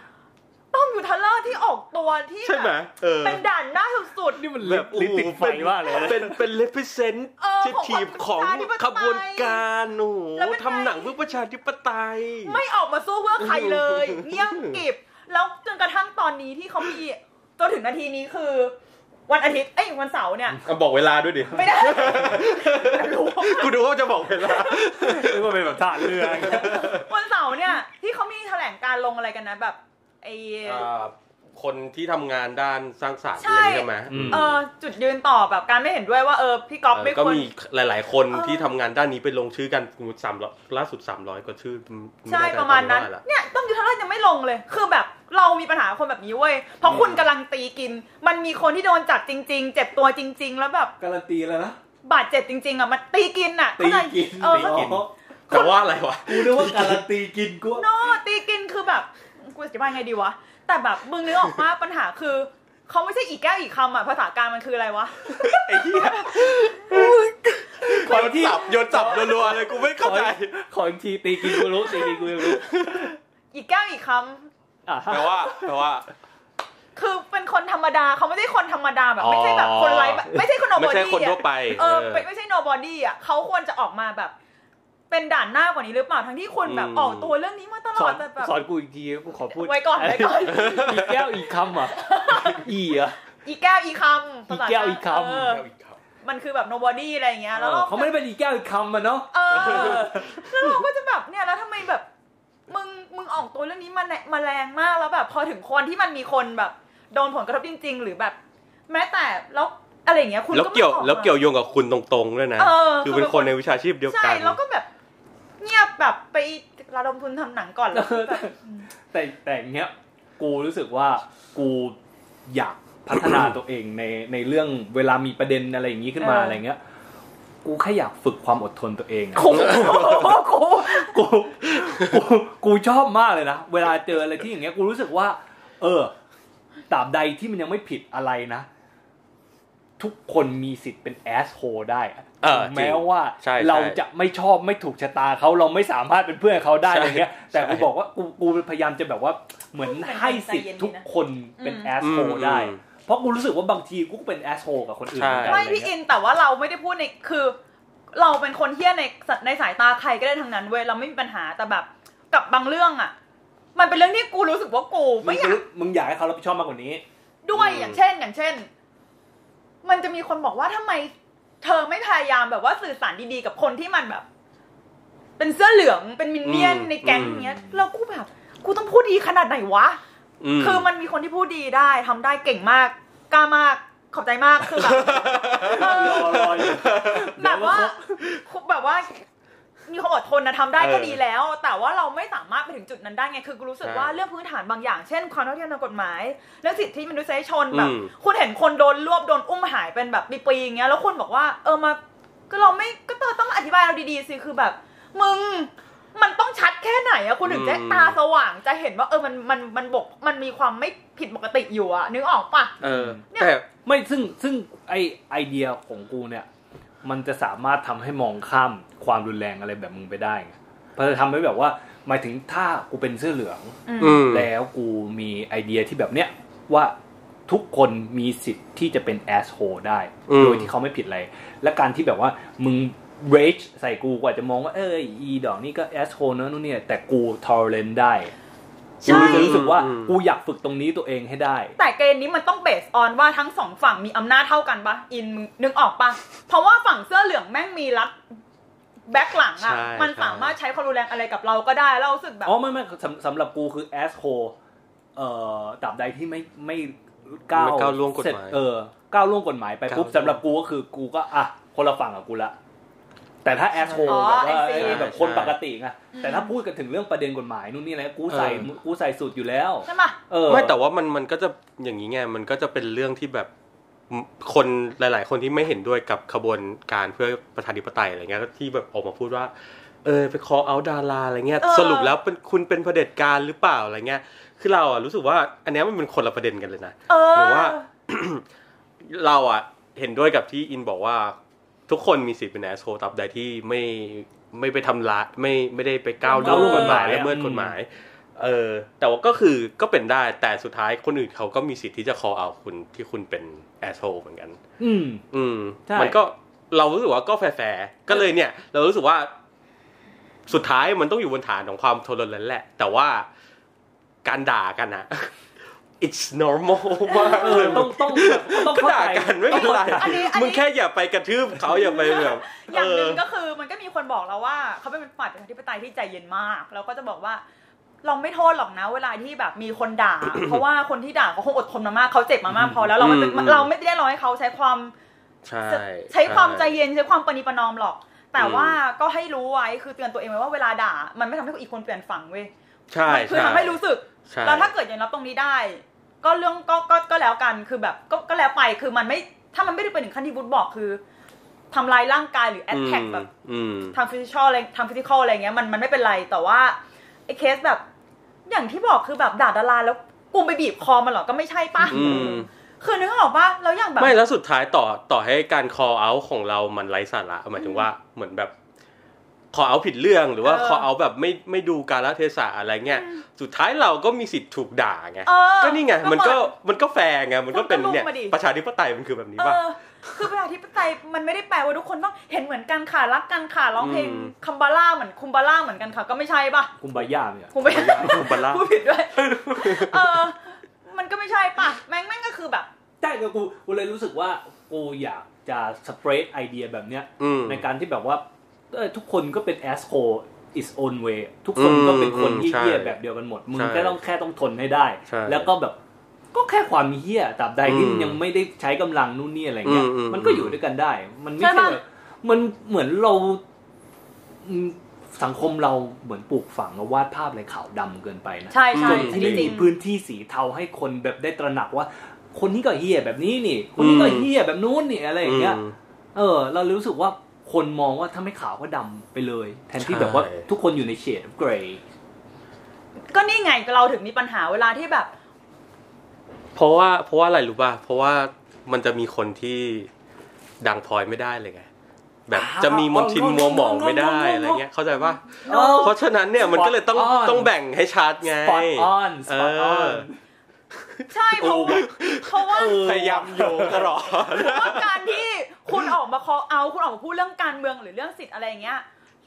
ต้อมอยู่ทัลเลอร์ที่ออกตัวที่ ใช่ไหม แบบ เออ เป็นด่านหน้าสุด นี่มันลิปลิปติดไฟมากเลยนะ เป็นเป็น represent เออของ ทีมของ ประชาธิปไตย ขบวนการโอ้โห แล้วเป็นไง ทำหนังเพื่อประชาธิปไตย ๆ ไม่ออกมาสู้เพื่อใครเลย เงียบกริบแล้วจนกระทั่งตอนนี้ที่เขามีจนถึงนาทีนี้คือ วันอาทิตย์เอ้ยวันเสาร์เนี่ย อ่ะบอกเวลาด้วยดิ ไม่ได้ กูดูว่าจะบอกเวลา นึกว่าเป็นแบบท่าเรือ วันเสาร์เนี่ยที่เขามีแถลงการลงอะไรกันนะแบบไอ อ่าคนที่ทำงานด้านสร้างสรรค์ ใช่ อะไรอย่างนี้ใช่ไหม อืม เออจุดยืนต่อแบบการไม่เห็นด้วยว่าเออพี่ก๊อฟ เอ ไม่ อก็ ควร มีหลาย ๆ คน เออ ที่ทำงานด้านนี้ไปลงชื่อกันสามร้อยล่าสุดสามร้อยกว่าชื่อ ใช่ประมาณนั้น ไได้ตอละ เนี่ยต้องยุทธราชยังไม่ลงเลย คือแบบเรามีปัญหากับคนแบบนี้เว้ยเพราะคุณกำลังตีกิน มันมีคนที่โดนจับจริง ๆ เจ็บตัวจริง ๆ แล้วแบบ การันตีแล้วนะ บาดเจ็บจริง ๆอ่ะมันตีกินอ่ะ ตี เข้าใจ กิน เออ ตีกิน แต่ว่าอะไรวะ กูนึกว่าการันตีกินกูว่า โนตีกินคือแบบกูจะว่าไงดีวะแต่แบบมึงนึกออกมาปัญหาคือ เขาไม่ใช่อีกแก้วอีกคำอ่ะภาษากลางมันคืออะไรวะ ไอ้เหี้ย ขอ โย อี น กที สับโยนสับรัวๆเลยกูไม่ ขอ เข้าใจ อีกขออีกทีตีกินกูรู้ตีกินกูรู้ อีกแก้วอีกค อ่ะ แปลว่าแปลว่า ำคือเป็นคนธรรมดาเขาไม่ใช่คนธรรมดาแบบไม่ใช่แบบ อ๋อ คนไร้แบบไม่ใช่คนโนบ ไม่ อ ใช่ ดี้ คนทั่วไป เออ เออ ไม่ไม่ใช่โนบอดี้อ่ะเขาควรจะออกมาแบบ เป็นด่านหน้ากว่านี้หรือเปล่าทั้งที่คุณแบบ อืม ออกตัวเรื่องนี้มาตล ส อ อ ด น แต่แบบ สอนกูอีกทีกูขอพูด ไว้ก่ อนไว้ก่อน อีกแก้วอีกคำอ่ะอีอ่ะ อีกแก้วอีกคำ อีกแก้วอีกคำ เอมันคือแบบโนบอดี้อะไรอย่างเงี้ยแล้ว เอ ร อเขาไม่ได้เป็นอีกแก้วอีกคำมันเนาะ เออแล้วเราก็จะแบบเนี่ยแล้วทำไมแบบ มึงมึงออกตัวเรื่องนี้มาแนมาแรงมากแล้วแบบพอถึงคนที่มันมีคนแบบ โดนผลกระทบจริง ๆ หรือแบบ แม้แต่แล้วอะไรอย่างเงี้ยคุณ แล้ว ก็ไม่ เกี่ยว ออกมา แล้วเกี่ยวโยงกับคุณตรงๆด้วยนะ เออ คือเป็นคนในวิชาชีพเดียว ใช่ กัน แล้วก็แบบ เงียบแบบไประดมทุนทำหนังก่อนแล้วแบบ แต่แต่อย่างเงี้ยกูรู้สึกว่ากูอยากพัฒนาตัวเองในในเรื่องเวลามีประเด็นอะไรอย่างงี้ขึ้นมาอะไรเงี้ย กูแค่อยากฝึกความอดทนตัวเอง อะโอ้โหกู กูกู กูชอบมากเลยนะ เวลาเจออะไรที่อย่างเงี้ยกูรู้สึกว่า เออตราบใดที่มันยังไม่ผิดอะไรนะ ทุกคนมีสิทธิ์เป็นแอสโฮได้อะ เออ ถึงแม้ว่า ใช่ใช่ เราจะไม่ชอบไม่ถูกชะตาเขาเราไม่สามารถเป็นเพื่อนเขาได้ ใช่ อะไรเงี้ย แต่ ใช่ กูบอกว่ากูกูพยายามจะแบบว่า เหมือนให้สิทธิ์ทุกคนเป็นแอส อื โฮ ม ได้ เพราะกูรู้สึกว่าบางทีกูก็เป็นแอสโฮกับคนอื่นเหมือนกัน ไม่ อะไร พี่ เงี้ย อินแต่ว่าเราไม่ได้พูดในคือ เราเป็นคนเที่ยในในสายตาใครก็ได้ทั้งนั้นเว้ยเราไม่มีปัญหาแต่แบบกับบางเรื่องอ่ะ มันเป็นเรื่องที่กูรู้สึกว่ากู มึ ไม่ ง อยาก รู้มึงอยากให้เขารับผิดชอบมากกว่านี้ ด้วย อืม อย่างเช่น อย่างเช่น มันจะมีคนบอกว่าทำไม เธอไม่พยายามแบบว่าสื่อสารดีๆ กับคนที่มันแบบ เป็นเสื้อเหลืองเป็นมินเนี่ยน อืม ในแก๊ง อืม เนี้ยแล้วกูแบบ กูต้องพูดดีขนาดไหนวะ อืม คือมันมีคนที่พูดดีได้ทำได้เก่งมากกล้ามากขอบใจมากคือ แบบ เอ ร อ อรออยู่ แบบว่าแบบว่า มีความอดทนนะทำได้ก็ เออ ดีแล้ว แต่ว่าเราไม่สามารถไปถึงจุดนั้นได้ไงคือกูรู้สึก ใช่ ว่าเรื่องพื้นฐานบางอย่างเช่นความเท่าเทียมทางกฎหมายเรื่องสิทธิมนุษยชนแบบ อืม คุณเห็นคนโดนรวบโดนอุ้มหายเป็นแบบปีๆอย่างเงี้ยแล้วคุณบอกว่า เออมาก็เราไม่ก็เธอต้องมาอธิบายเราดีๆสิคือแบบ มึง มันต้องชัดแค่ไหนอะคุณถึงจะ อืม ตาสว่างจะเห็นว่า เออมันมันมันบกมันมีความไม่ผิดปกติอยู่อะนึกออกปะ เออ เนี่ย แต่ ไม่ซึ่งซึ่งไอไอเดียของกูเนี่ย มันจะสามารถทำให้มองข้ามความรุนแรงอะไรแบบมึงไปได้ไงเพราะจะทำให้แบบว่าหมายถึงถ้ากูเป็นเสื้อเหลือง อืม แล้วกูมีไอเดียที่แบบเนี้ยว่าทุกคนมีสิทธิ์ที่จะเป็นแอสโฮได้ อืม โดยที่เขาไม่ผิดอะไร และการที่แบบว่ามึง rage ใส่กูกว่าจจะมองว่าเอออีดอกนี่ก็แอสโฮเนอะนู่นเนี่ยแต่กูทอร์เรนได้กู ใช่ จะรู้สึกว่า อืม กูอยากฝึกตรงนี้ตัวเองให้ได้ แต่เกณฑ์นี้มันต้องเบสออนว่าทั้งสองฝั่งมีอำนาจเท่ากันปะอินมึงนึกออกปะเพราะว่าฝั่งเสื้อเหลืองแม่งมีรัดแบ็คหลังอะ ใช่ มัน ใช่ สามารถใช้ความรุนแรงอะไรกับเราก็ได้แล้วเรารู้สึกแบบ อ๋อไม่ไม่สำสำหรับกูคือแอสโ e เอ่อตราบใดที่ไม่ไม่ก้าว ไม่ก้าวล่วงกฎหมาย เออก้าวล่วงกฎหมายไปปุ๊บ ก้าวล่วง สำหรับกูก็คือกูก็อ่ะคนละฝั่งกับกูละแต่ถ้าแอสโ e อ๋อ แบบว่า I see เออแบบ ใช่ คนปกติไง อืม แต่ถ้าพูดกันถึงเรื่องประเด็นกฎหมายนู่นนี่อะไรกูใส่ เออ กูใส่สุดอยู่แล้ว ใช่ปะ เออ ไม่แต่ว่ามันมันก็จะอย่างนี้ไงมันก็จะเป็นเรื่องที่แบบมคนหลาย ๆ คนที่ไม่เห็นด้วยกับขบวนการเพื่อประชาธิปไตยอะไรเงี้ยที่แบบออกมาพูดว่า เออไป call out ดาราอะไรเงี้ยสรุปแล้วเป็นคุณเป็นเผด็จการหรือเปล่าอะไรเงี้ย คือเราอ่ะรู้สึกว่าอันเนี้ยมันเป็นคนละประเด็นกันเลยนะ เออ หรือว่า เราอ่ะเห็นด้วยกับที่อินบอกว่า ทุกคนมีสิทธิ์เป็นแอสโซตับใดที่ไม่ไม่ไปทำร้ายไม่ไม่ได้ไปก้าวล่วงกฎหมายและเมิดกฎหมาย เออ แต่ว่าก็คือก็เป็นได้แต่สุดท้ายคนอื่นเขาก็มีสิทธิ์ที่จะ call out คุณที่คุณเป็นแอสโซเหมือนกัน อืม อืม ใช่ มันก็เรารู้สึกว่าก็แฟร์ๆก็เลยเนี่ย เรารู้สึกว่า สุดท้ายมันต้องอยู่บนฐานของความทนรนแหละ แต่ว่าการด่ากันอะ it's normal มาก เอ เล อย ต้องต้องต้อง ก็ เข้า ด่า ใจ กันไม่เป็นไร อันนี้อัน มึง นี้ แค่อย่าไปกระทืบเขาอย่าไปแบบ อย่างหนึ่งก็คือมันก็มีคนบอกเราว่า เขาเป็นฝ่ายประชาธิปไตยที่ใจเย็นมาก แล้วก็จะบอกว่าเราไม่โทษหรอกนะ เวลาที่แบบมีคนด่า เพราะว่าคนที่ด่าเขาคงอดทนมามากเขาเจ็บมามากพอแล้วเราไม่เป็นเราไม่ได้เรียกร้องให้เขาใช้ความ ใช่ ใช้ความใจ เย็น เย็นใช้ความปณีประนอมหรอก แต่ อืม ว่าก็ให้รู้ไว้คือเตือนตัวเองไว้ว่าเวลาด่า มันไม่ทำให้อีกคนเปลี่ยนฝั่งเว้ย ใช่ มัคือทำให้รู้สึก ใช่ แล้วถ้าเกิดยังรับตรงนี้ได้ ก็เรื่องก็ก็ก็แล้วกันคือแบบก็ก็แล้วไปคือมันไม่ถ้ามันไม่ได้เป็นถึงขั้นที่บุ๊ทบอกคือทำลายร่างกายหรือแอดแท็กแบบ อืม ทางฟิสิกอลอะไรทางฟิสิกอลอะไรเงี้ยมันมันไม่เป็นไรแต่ว่าไอ้เคสแบบ อย่างที่บอกคือแบบด่าดาราแล้วกูไปบีบคอมันเหรอก็ไม่ใช่ปะ อืม คือนึกออกป่ะแล้วอย่างแบบ ไม่แล้วสุดท้ายต่อต่อให้การ call out ของเรามันไร้สาระหมายถึงว่าเหมือนแบบ call out ผิดเรื่องหรือว่า เออ call out แบบไม่ไม่ดูกาลเทศะอะไรเงี้ยสุดท้ายเราก็มีสิทธิ์ถูกด่าไง เออ ก็นี่ไงมันก็ เปิด มันก็แฟร์ไงมันก็เป็น มันก็ลง เนี่ย มาดิ ประชาธิปไตยมันคือแบบนี้ เอ ป่ะ อคือประชาธิปไตยมันไม่ได้แปลว่าทุกคนต้องเห็นเหมือนกันค่ะรักกันค่ะร้องเพลง อืม คัมบาร่าเหมือนคุมบาร่าเหมือนกันค่ะก็ไม่ใช่ป่ะ คุมบาย่าเนี่ย คุมบาร่า คุณบัลล่า พูดผิดด้วย เออ มันก็ไม่ใช่ป่ะ แม่งแม่งก็คือแบบ แต่ก็กูกูเลยรู้สึกว่ากูอยากจะสเปรดไอเดียแบบเนี้ย อืม ในการที่แบบว่าเอ้ยทุกคนก็เป็น asshole is own way ทุกคนก็เป็นคน อืม ที่ ใช่ เหี้ยแบบเดียวกันหมด มึง ใช่ แค่ต้องแค่ต้องทนให้ได้ ใช่ แล้วก็แบบก็แค่ความเหี้ยตราบใดที่ อืม ยังไม่ได้ใช้กำลังนู่นนี่อะไรเงี้ย อืมอืม มันก็อยู่ด้วยกันได้ มันไม่ ใช่ ใช่ ปะ แบบมันเหมือนเราอืมสังคมเราเหมือนปลูกฝังและวาดภาพอะไรขาวดำเกินไปนะ ใช่ใช่ อื จนที่ จ ไม่ ริ มี งๆ พื้นที่สีเทาให้คนแบบได้ตระหนักว่า คนนี้ก็เฮียแบบนี้นี่ คนนี้ก็ อืม เฮียแบบนู้นนี่อะไรอย่างเงี้ย อืม เออ เรารู้สึกว่าคนมองว่าถ้าไม่ขาวก็ดำไปเลย แทนที่ ใช่ แบบว่าทุกคนอยู่ในเฉดเกรย์ ก็นี่ไงเราถึงมีปัญหาเวลาที่แบบ เพราะว่าเพราะว่าอะไรรู้ป่ะเพราะว่ามันจะมีคนที่ดังพลอยไม่ได้เลยไงแบบ อ่า จะมีมนทินมัวหมองไม่ได้ งงๆๆๆ อะไรเงี้ยเข้าใจป่ะ No เพราะฉะนั้นเนี่ยมันก็เลยต้อง Spot on ต้องแบ่งให้ชัดไง สปอตออนสปอตออ เออ น ใช่เพราะว่าเพราะว่า เออ พยายามโยงตลอด เพราะว่าการที่คุณออกมา call out คุณออกมาพูดเรื่องการเมืองหรือเรื่องสิทธิ์อะไรอย่างเงี้ย